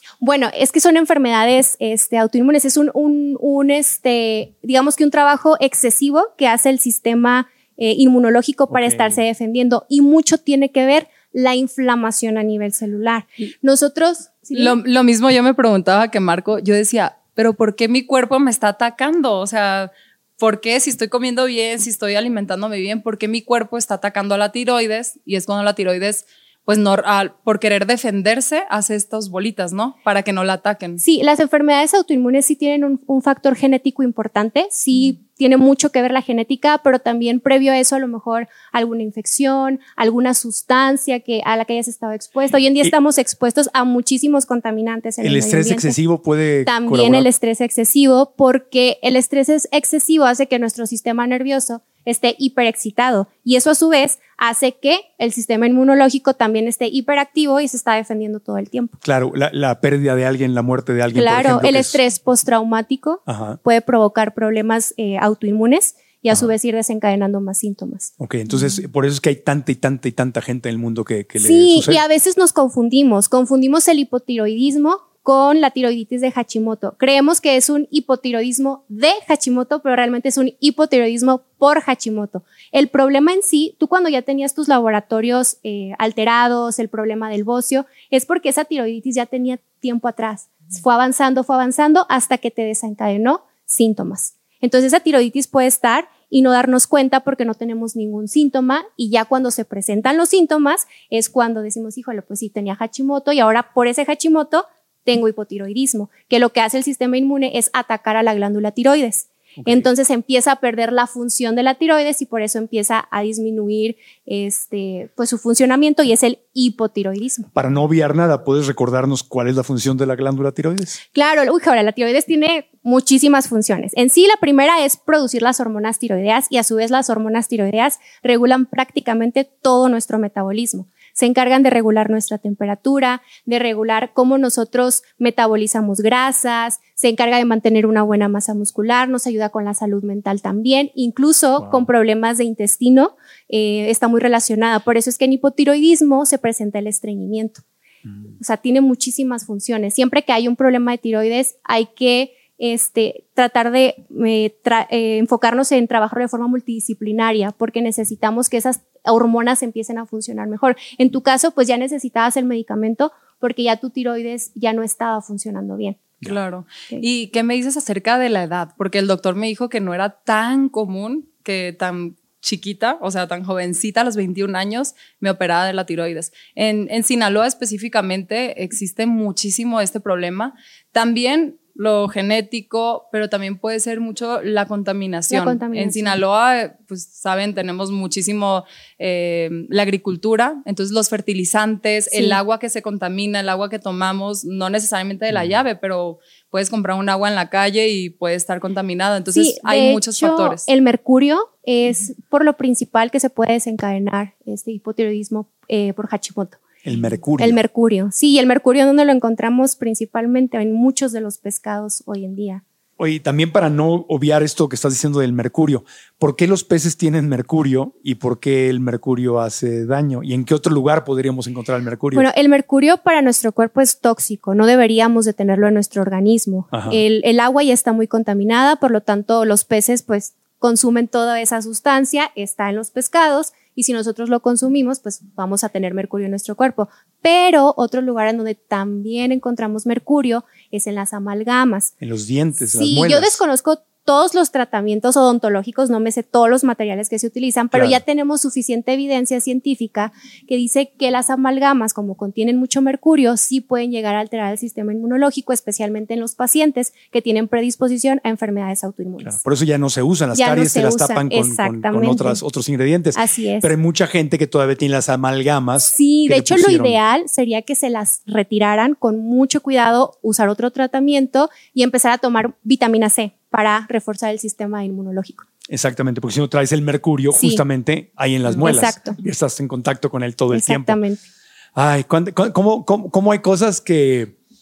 Bueno, es que son enfermedades este, autoinmunes, es un, un, un, este, digamos que un trabajo excesivo que hace el sistema eh, inmunológico para estarse defendiendo y mucho tiene que ver la inflamación a nivel celular. Nosotros, ¿sí? Lo, lo mismo yo me preguntaba que Marco, yo decía, pero ¿por qué mi cuerpo me está atacando? O sea, ¿por qué si estoy comiendo bien, si estoy alimentándome bien, por qué mi cuerpo está atacando a la tiroides? Y es cuando la tiroides pues no, por querer defenderse, hace estas bolitas, ¿no? Para que no la ataquen. Sí, las enfermedades autoinmunes sí tienen un, factor genético importante, sí tiene mucho que ver la genética, pero también previo a eso a lo mejor alguna infección, alguna sustancia que, a la que hayas estado expuesto. Hoy en día estamos expuestos a muchísimos contaminantes. En el, el estrés excesivo puede... También el estrés excesivo, porque el estrés excesivo hace que nuestro sistema nervioso esté hiperexcitado y eso a su vez hace que el sistema inmunológico también esté hiperactivo y se está defendiendo todo el tiempo. Claro, la, pérdida de alguien, la muerte de alguien. Claro, el estrés postraumático puede provocar problemas eh, autoinmunes y a su vez ir desencadenando más síntomas. Ok, entonces por eso es que hay tanta y tanta y tanta gente en el mundo que, que sí, le Sí, y a veces nos confundimos, confundimos el hipotiroidismo con la tiroiditis de Hashimoto. Creemos que es un hipotiroidismo de Hashimoto, pero realmente es un hipotiroidismo por Hashimoto. El problema en sí, tú cuando ya tenías tus laboratorios eh, alterados, el problema del bocio, es porque esa tiroiditis ya tenía tiempo atrás. Fue avanzando, fue avanzando hasta que te desencadenó síntomas. Entonces esa tiroiditis puede estar y no darnos cuenta porque no tenemos ningún síntoma y ya cuando se presentan los síntomas es cuando decimos, híjole, pues sí, tenía Hashimoto y ahora por ese Hashimoto tengo hipotiroidismo, que lo que hace el sistema inmune es atacar a la glándula tiroides. Entonces empieza a perder la función de la tiroides y por eso empieza a disminuir este, pues su funcionamiento y es el hipotiroidismo. Para no obviar nada, ¿puedes recordarnos cuál es la función de la glándula tiroides? Claro, uy, ahora la tiroides tiene muchísimas funciones. En sí, la primera es producir las hormonas tiroideas y a su vez las hormonas tiroideas regulan prácticamente todo nuestro metabolismo se encargan de regular nuestra temperatura, de regular cómo nosotros metabolizamos grasas, se encarga de mantener una buena masa muscular, nos ayuda con la salud mental también, incluso con problemas de intestino, eh, está muy relacionada. Por eso es que en hipotiroidismo se presenta el estreñimiento. Mm. O sea, tiene muchísimas funciones. Siempre que hay un problema de tiroides, hay que este, tratar de eh, eh, enfocarnos en trabajar de forma multidisciplinaria, porque necesitamos que esas hormonas empiecen a funcionar mejor. En tu caso, pues ya necesitabas el medicamento porque ya tu tiroides ya no estaba funcionando bien. Claro. ¿Y qué me dices acerca de la edad? Porque el doctor me dijo que no era tan común que tan chiquita, o sea, tan jovencita, a los 21 años, me operaba de la tiroides. En, en Sinaloa específicamente existe muchísimo este problema. También lo genético, pero también puede ser mucho la contaminación. En Sinaloa, pues saben, tenemos muchísimo eh, la agricultura, entonces los fertilizantes, el agua que se contamina, el agua que tomamos, no necesariamente de la llave, pero puedes comprar un agua en la calle y puede estar contaminada. Entonces hay muchos factores. El mercurio es por lo principal que se puede desencadenar este hipotiroidismo eh, por Hashimoto. El mercurio. El mercurio, sí, el mercurio donde lo encontramos principalmente en muchos de los pescados hoy en día. Oye, también para no obviar esto que estás diciendo del mercurio, ¿por qué los peces tienen mercurio y por qué el mercurio hace daño? ¿Y en qué otro lugar podríamos encontrar el mercurio? Bueno, el mercurio para nuestro cuerpo es tóxico, no deberíamos de tenerlo en nuestro organismo. El, el, agua ya está muy contaminada, por lo tanto los peces pues consumen toda esa sustancia, está en los pescados y si nosotros lo consumimos, pues vamos a tener mercurio en nuestro cuerpo. Pero otro lugar en donde también encontramos mercurio es en las amalgamas. En los dientes, en las muelas. yo desconozco todos los tratamientos odontológicos, no me sé todos los materiales que se utilizan, pero ya tenemos suficiente evidencia científica que dice que las amalgamas, como contienen mucho mercurio, sí pueden llegar a alterar el sistema inmunológico, especialmente en los pacientes que tienen predisposición a enfermedades autoinmunes. por eso ya no se usan las caries, se, las tapan con, otros ingredientes. Así es. Pero hay mucha gente que todavía tiene las amalgamas. Sí, de hecho lo ideal sería que se las retiraran con mucho cuidado, usar otro tratamiento y empezar a tomar vitamina C para reforzar el sistema inmunológico. Exactamente, porque si no traes el mercurio justamente ahí en las muelas. Exacto. Y estás en contacto con él todo el tiempo. Exactamente. Ay, ¿cómo, cómo, hay cosas que,